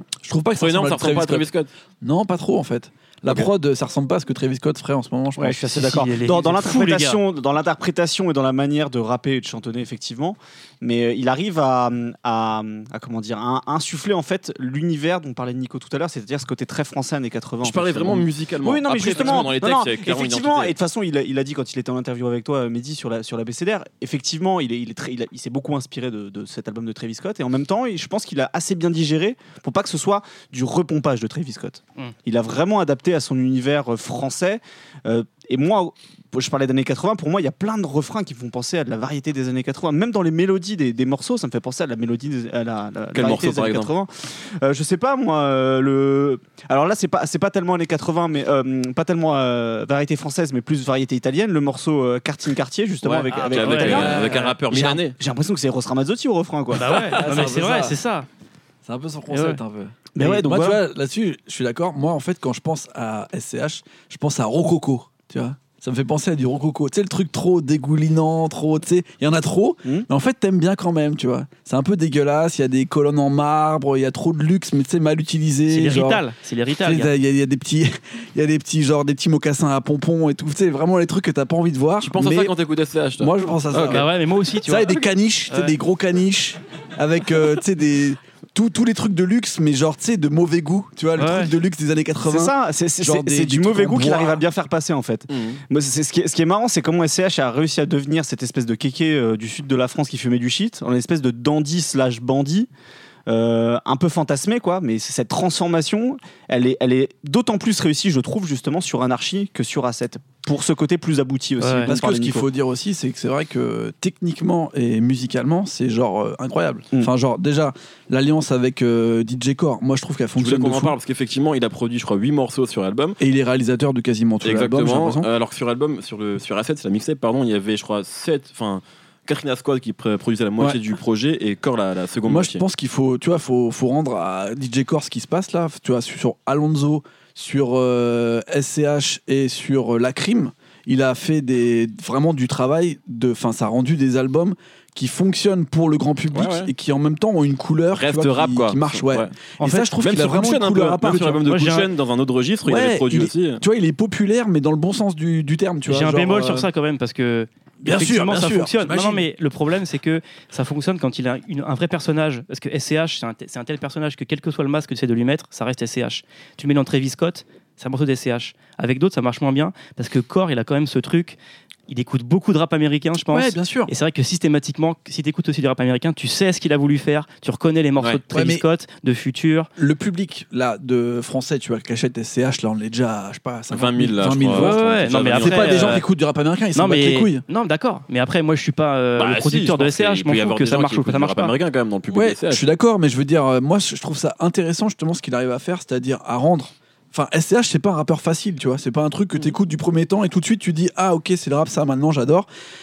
Je trouve pas que ça Trop énorme, ressemble ça à Travis ressemble pas à Travis Scott. Scott. Non, pas trop en fait. La Ok. prod, ça ressemble pas à ce que Travis Scott ferait en ce moment, je Ouais, pense. je suis assez Si, d'accord. les- Dans, dans les fous, les gars. l'interprétation, dans l'interprétation et dans la manière de rapper et de chantonner, effectivement, mais euh, il arrive à, à- à, comment dire, à insuffler en fait l'univers dont parlait Nico tout à l'heure, c'est-à-dire ce côté très français années 80. Je en parlais fait, vraiment finalement. musicalement. Oui, non, mais Après, justement, dans les non, textes, non, il y a clairement une effectivement, et de identité. toute façon, il a, il a dit quand il était en interview avec toi, euh, Mehdi, sur la, sur la BCDR, effectivement, il, est, il, est très- il, a- il s'est beaucoup inspiré de, de cet album de Travis Scott, et en même temps, il- je pense qu'il a assez bien digéré pour pas que ce soit du repompage de Travis Scott. Mm. Il a vraiment adapté à son univers euh, français, euh, Et moi, je parlais d'années 80, pour moi, il y a plein de refrains qui me font penser à de la variété des années 80. Même dans les mélodies des, des morceaux, ça me fait penser à de la mélodie des, à la, la- la Quel variété morceau, des par années 80. Euh, je sais pas, moi, euh, le. Alors là, c'est pas, c'est pas tellement années 80, mais euh, pas tellement euh, variété française, mais plus variété italienne. Le morceau euh, Cartine Cartier, justement, Ouais. avec, Ah, avec, avec, ouais, Italien. euh, avec un rappeur J'ai- milanais. J'ai l'impression que c'est Eros Ramazzotti au refrain, quoi. Bah ouais, non, c'est un mais peu c'est vrai, ça. c'est ça. C'est un peu sans concept, ouais. un peu. Mais ouais, donc moi, voilà. tu vois, là-dessus, je suis d'accord. Moi, en fait, quand je pense à SCH, je pense à Rococo, tu vois. Ça me fait penser à du Rococo. Tu sais, le truc trop dégoulinant, trop, tu sais, il y en a trop, Mhm. mais en fait, t'aimes bien quand même, tu vois. C'est un peu dégueulasse, il y a des colonnes en marbre, il y a trop de luxe, mais tu sais, mal utilisé. C'est les genre- Rital. C'est les Tu sais, Rital. Il y, gars. a- il y a des petits, il y a des petits genre des petits mocassins à pompons et tout. C'est vraiment les trucs que t'as pas envie de voir. Tu penses à mais ça quand t'écoutes SCH, toi Moi, je pense à ça. Ah, ok. ouais. Bah ouais, mais moi aussi, tu Ça vois. et des caniches, tu sais, Ouais. des gros caniches avec euh, tu sais des tous tous les trucs de luxe, mais genre tu sais de mauvais goût. Tu vois le Ouais. truc de luxe des années 80. C'est ça, c'est- c'est Genre c'est- des- c'est des du trucs mauvais en goût qu'il bois. Mmh. arrive à bien faire passer en fait. Mhm. Moi, c'est- c'est ce, qui est, ce qui est marrant, c'est comment SCH a réussi à devenir cette espèce de kéké euh, du sud de la France qui fumait du shit, en espèce de dandy slash bandit, euh, un peu fantasmé quoi, mais c'est- cette transformation, elle est, elle est d'autant plus réussie, je trouve, justement sur Anarchie que sur A7, pour ce côté plus abouti aussi. Ouais. dont Parce que parlait ce qu'il Nico. faut dire aussi, c'est que c'est vrai que techniquement et musicalement, c'est genre euh, incroyable. Mm. Enfin, genre déjà l'alliance avec euh, DJ Core, moi je trouve qu'elle Je voulais fonctionne qu'on de en fou. parle parce qu'effectivement, il a produit, je crois, 8 morceaux sur l'album. Et il est réalisateur de quasiment tout l'album, j'ai Exactement. l'impression. Euh, Alors que sur l'album, sur le sur A7, c'est la mixtape, pardon, il y avait, je crois, 7. Enfin, Katrina Squad qui pr- produisait la moitié du projet et Core la, la seconde Moi, je moitié. pense qu'il faut, tu vois, faut, faut rendre à DJ Core ce qui se passe là. Tu vois, sur Alonso, sur euh, SCH et sur euh, La Crime, il a fait des, vraiment du travail. De, enfin, ça a rendu des albums qui fonctionnent pour le grand public Ouais, ouais. et qui en même temps ont une couleur Reste tu vois, rap, qui, quoi. qui marche. Ouais. En et fait, ça, je trouve Même qu'il a sur vraiment Gushen, une un peu. couleur à part. Même sur tu vois. l'album de Moi, j'ai un- Gushen, dans un autre registre, il Ouais, avait produit il est- aussi. hein. Tu vois, il est populaire, mais dans le bon sens du, du terme. tu vois, J'ai un genre, bémol euh, sur ça quand même parce que Bien sûr, effectivement, bien ça sûr, fonctionne. Non, non, j'imagine. mais le problème c'est que ça fonctionne quand il a une- un vrai personnage parce que SCH c'est un, te- c'est un tel personnage que quel que soit le masque que tu essaies de lui mettre, ça reste SCH. Tu le mets dans Travis Scott, c'est un morceau d'SCH. Avec d'autres ça marche moins bien parce que Core il a quand même ce truc, il écoute beaucoup de rap américain je pense. Ouais, bien sûr. Et c'est vrai que systématiquement, si tu écoutes aussi du rap américain, tu sais ce qu'il a voulu faire, tu reconnais les morceaux Ouais. de Travis Ouais, mais- Scott, de Future. le public là de français tu vois qui achète SCH là on est déjà à, je sais pas 50 20 000 là. je 20 000 crois. Bah, voix. ouais, ouais, non, mais c'est après, pas des gens euh, qui écoutent du rap américain ils s'en Non battent les mais, couilles non, d'accord. Mais après, moi, je suis pas euh, Bah, le si, producteur de je pense SCH. qu'il Je peut y m'en avoir fous que des ça gens marche ou qui que écoutent ça du marche rap pas. américain quand même dans le public Ouais, des je SCH. suis d'accord, mais je veux dire, euh, moi, je je trouve ça intéressant justement ce qu'il arrive à faire, c'est-à-dire à rendre. Enfin, SCH, c'est pas un rappeur facile, tu vois. C'est pas un truc que t'écoutes du premier temps et tout de suite tu dis ah ok c'est le rap ça maintenant j'adore.